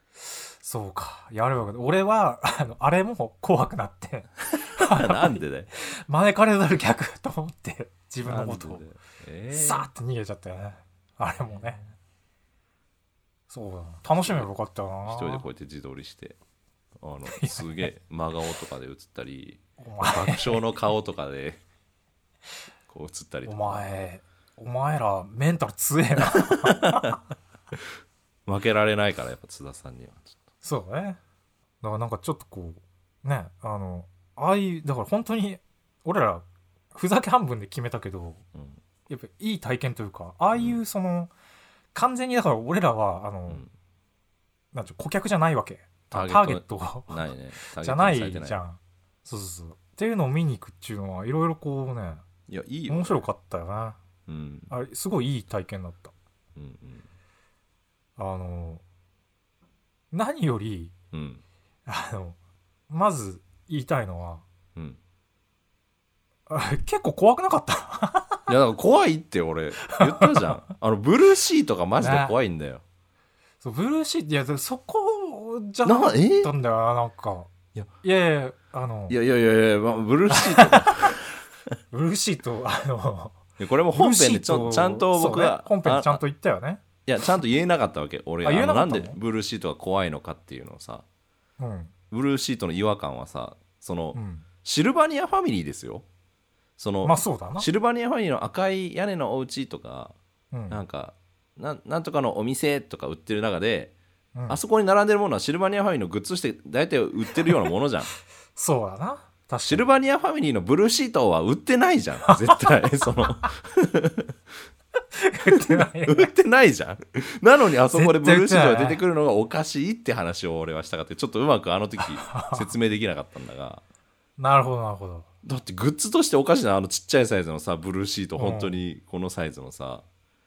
そうか。やれば俺はあのあれも怖くなって。なんでだよ。招かれざる客と思って自分のことを。えー。さーって逃げちゃったよね。あれもね。そうだな。楽しめばよかったよな。一人でこうやって自撮りしてあのすげえ真顔とかで写ったりお爆前笑の顔とかでこう写ったりとおか前お前らメンタル強えな。負けられないからやっぱ津田さんにはちょっそうだね。だからなんかちょっとこうねあのああいうだから本当に俺らふざけ半分で決めたけどと、うん。やっぱいい体験というかああいうその、完全にだから俺らはあの、うん。なんていうの顧客じゃないわけ。タターゲットないね。じゃないじゃん。そうそうそう。っていうのを見に行くっていうのはいろいろこうねいやいいよ。面白かったよな。うん。あれすごいいい体験だった。うんあの何よりうん。うんあのまず言いたいのはうん。あ結構怖くなかった？いや怖いって俺言ったじゃん。あのブルーシートがマジで怖いんだよ、そうブルーシートいやそこじゃななかっえたんだよななんか。いや。いやいやあの。いやいやいやいや、まあ、ブルーシートが ブルーシートあのこれも本編でちちゃんと僕そうねが、本編でちゃんあと言ったよね。いやちゃんと言えなかったわけ。俺がななんでブルーシートが怖いのかっていうのをさ。うん。ブルーシートの違和感はさその、うん。シルバニアファミリーですよ。その、まあそうだな。シルバニアファミリーの赤い屋根のお家とか、うん。なんかなんなんとかのお店とか売ってる中で、うん。あそこに並んでるものはシルバニアファミリーのグッズとして大体売ってるようなものじゃん。そうだなシルバニアファミリーのブルーシートは売ってないじゃん。絶対その。言ってない。売ってないじゃん。なのにあそこでブルーシートが出てくるのがおかしいって話を俺はしたかったちょっとうまくあの時 説明できなかったんだが。なるほどなるほど。だってグッズとしておかしいなあのちっちゃいサイズのさブルーシートうん本当にこのサイズのさ、